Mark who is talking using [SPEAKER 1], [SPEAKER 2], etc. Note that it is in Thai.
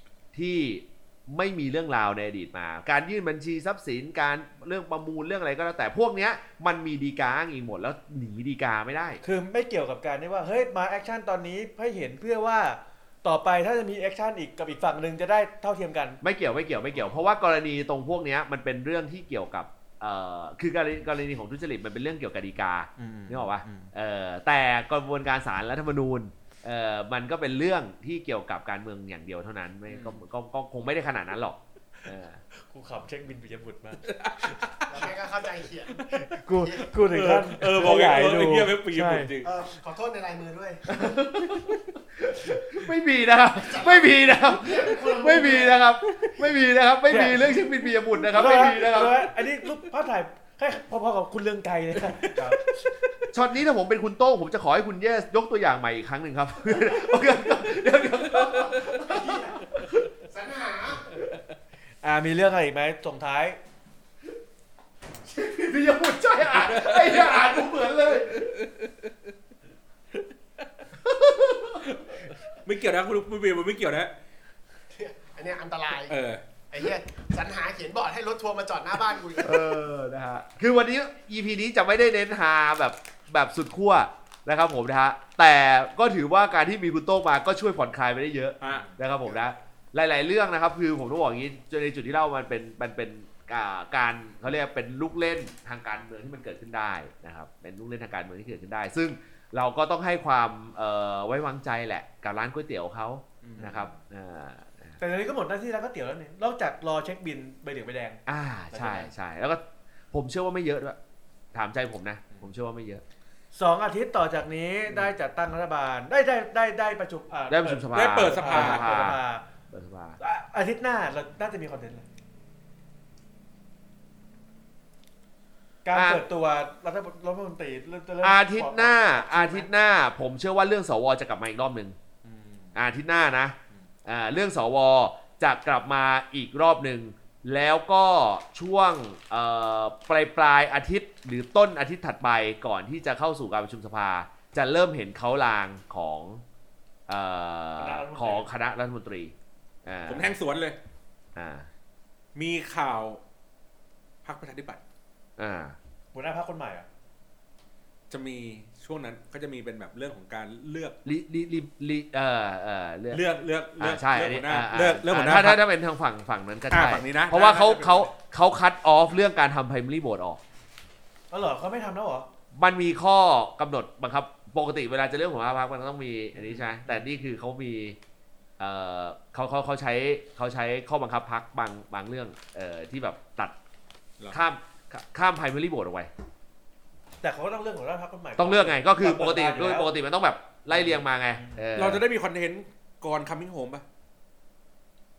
[SPEAKER 1] ที่ไม่มีเรื่องราวในอดีตมา การยื่นบัญชีทรัพย์สินการเรื่องประมูลเรื่องอะไรก็แล้วแต่พวกเนี้ยมันมีดีกาอ้างอิงหมดแล้วหนีดีกาไม่ได้
[SPEAKER 2] คือไม่เกี่ยวกับการที่ว่าเฮ้ยมาแอคชั่นตอนนี้ให้เห็นเพื่อว่าต่อไปถ้าจะมีแอคชั่นอีกกับอีกฝั่งหนึ่งจะได้เท่าเทียมกัน
[SPEAKER 1] ไม่เกี่ยวไม่เกี่ยวไม่เกี่ยวเพราะว่ากรณีตรงพวกเนี้ยมันเป็นเรื่องที่เกี่ยวกับเอ่อคือกรณีกรณีของทุจริตมันเป็นเรื่องเกี่ยวกับดีกา นึกออกปะเอ่อแต่กระบวนการศาลรัฐธรรมนูญเอ่อมันก็เป็นเรื่องที่เกี่ยวกับการเมืองอย่างเดียวเท่านั้นไม่ก็ก็ก็คงไม่ได้ขนาดนั้นหรอกเออ
[SPEAKER 2] กูขับเช็คบินปิยบุตรมาก
[SPEAKER 3] แล้วแม่งก็เข้าใจเขียน
[SPEAKER 2] กูกูถึงขั้น
[SPEAKER 4] เออบอก
[SPEAKER 2] ข
[SPEAKER 4] ไง
[SPEAKER 2] ยาย
[SPEAKER 4] เออ
[SPEAKER 2] ดู
[SPEAKER 4] ไอ้เหี้ยไม่ปีผมจริง
[SPEAKER 3] เออขอโทษในลายมือด้วย
[SPEAKER 1] ไม่มีนะครับไม่มีนะครับไม่มีนะครับ ไม่มีนะครับ ไม่มีเรื่องเช็คบินปียบุตรนะครับไม่มีนะครับ
[SPEAKER 2] เอออันนี้รูปภาพถ่ายให้พอๆกับคุณเรืองไกรเลยครับ
[SPEAKER 1] ช็อตนี้ถ้าผมเป็นคุณโต้งผมจะขอให้คุณเยสยกตัวอย่างใหม่อีกครั้งหนึ่งครับโอเคเดี๋ยวเดี๋ยว
[SPEAKER 3] สรรหา
[SPEAKER 2] อ่ามีเรื่องอะไรอีกไหมส่งท้าย
[SPEAKER 1] ปียบุตรใช่อ่าน ไอ้เหี้ยอ่านกูเหมือนเลย
[SPEAKER 4] ไม่เกี่ยวนะคุณไม่เบียมันไม่เกี่ยวนะ
[SPEAKER 3] อันเนี้ยอันตราย
[SPEAKER 4] เออ
[SPEAKER 3] ไอ้เหี้ยสรรหาเขียนบอร์ดให้รถทัวร์มาจอดหน้าบ้านกูอีก
[SPEAKER 1] เออ นะฮะ คือวันนี้ EP นี้จะไม่ได้เน้นหาแบบแบบสุดขั้วนะครับผมนะฮะ แต่ก็ถือว่าการที่มีคุณโต้งมาก็ช่วยผ่อนคลายไปได้เยอะ
[SPEAKER 4] ฮะ
[SPEAKER 1] นะครับผมนะ หลาย ๆ เรื่องนะครับ คือผมต้องบอกอย่างนี้ในจุดที่เล่ามันเป็นมันเป็นอ่าการเขาเรียกเป็นลูกเล่นทางการเมืองที่มันเกิดขึ้นได้นะครับ เป็นลูกเล่นทางการเมืองที่เกิดขึ้นได้ ซึ่งเราก็ต้องให้ความเอ่อไว้วางใจแหละกับร้านก๋วยเตี๋ยวเขานะครับอ่า
[SPEAKER 2] แต่ตอนนี้ก็หมดหน้าที่แล้วก็เตี๋ยวแล้วนี่นอกจากรอเช็คบินใบเหลืองใบแดง
[SPEAKER 1] อ่าใช่ใช่แล้วก็ผมเชื่อว่าไม่เยอะด้วยถามใจผมนะ ผมเชื่อว่าไม่เยอะ
[SPEAKER 2] สองอาทิตย์ต่อจากนี้ได้จัดตั้งรัฐบาลได้ได้ได้ได้ประชุมอ่า
[SPEAKER 1] ได้ประชุมสภา
[SPEAKER 4] ได้เปิดสภา
[SPEAKER 2] เปิดสภา
[SPEAKER 1] เปิดสภา
[SPEAKER 2] อ่ะอาทิตย์หน้าเราน่าจะมีคอนเทนต์อะไรการเปิดตัวรัฐรัฐมนตรีเริ่มจะเริ่ม
[SPEAKER 1] อาทิตย์หน้าอาทิตย์หน้า ผมเชื่อว่าเรื่องสวจะกลับมาอีกรอบหนึ่ง
[SPEAKER 2] อืม
[SPEAKER 1] อาทิตย์หน้านะอ่าเรื่องสวจะกลับมาอีกรอบหนึ่งแล้วก็ช่วงเอ่อปลายปลายอาทิตย์ หรือต้นอาทิตย์ถัดไปก่อนที่จะเข้าสู่การประชุมสภา จะเริ่มเห็นเขาลางของเอ่อของคณะรัฐมนตรีอ่า
[SPEAKER 4] ผมแทงสวนเลย
[SPEAKER 1] อ่า
[SPEAKER 4] มีข่าวพรรคประชาธิปัตย์
[SPEAKER 1] อ่า
[SPEAKER 2] หัวหน้าพรรคคนใหม่เหรอ่ะ
[SPEAKER 4] จะมีช่วงนั้นก็จะมีเป็นแบบเรื่องของการเลือก
[SPEAKER 1] ลิลิลิลิเอ่อเอ่อเลือก
[SPEAKER 4] เลือกเลือกเลื
[SPEAKER 1] อ่าก ใช่
[SPEAKER 4] เลื
[SPEAKER 1] อั
[SPEAKER 4] อก
[SPEAKER 1] นนี้
[SPEAKER 4] หัวหน้า
[SPEAKER 1] อ่า
[SPEAKER 4] เลือกเลือกหัวหน้า
[SPEAKER 1] ถ้า
[SPEAKER 4] พร
[SPEAKER 1] ถ้าร
[SPEAKER 4] ค
[SPEAKER 1] ถ้าเป็นทางฝั่งฝั่งนั้นก็ใช่
[SPEAKER 4] อ่าฝั่งนี้นะ
[SPEAKER 1] เพราะว่าเขา
[SPEAKER 4] น่าจะเป็น
[SPEAKER 1] เขาเขาคัดออฟเรื่องการทำ primary board ออก
[SPEAKER 2] อ๋อเหรอเขาไม่ทำแล้วเหรอ
[SPEAKER 1] มันมีข้อกำหนดบังคับปกติเวลาจะเรื่องหัวหน้าพักมันต้องมีอันนี้ใช่ไหมแต่นี่คือเขามีเอ่อเขาเขาเขาใช้เขาใช้ข้อบังคับพักบางบางเรื่องเอ่อที่แบบตัด
[SPEAKER 4] หรอ
[SPEAKER 1] ข้ามข้าม primary board ออกไป
[SPEAKER 2] แต่เขาก็ต้องเรื่องหัวหน้าพรรคคนใหม่
[SPEAKER 1] ต้องเลือกไงก็คือ
[SPEAKER 2] ป
[SPEAKER 1] ป
[SPEAKER 2] ก
[SPEAKER 1] ก
[SPEAKER 2] ติ
[SPEAKER 1] ติ
[SPEAKER 2] อยู่แล้ว
[SPEAKER 1] ปกติมันต้องแบบไล่เรียงมาไงออ
[SPEAKER 4] เราจะได้มีคอนเทนต์ก่อนคัมมิ่งโฮมป่ะ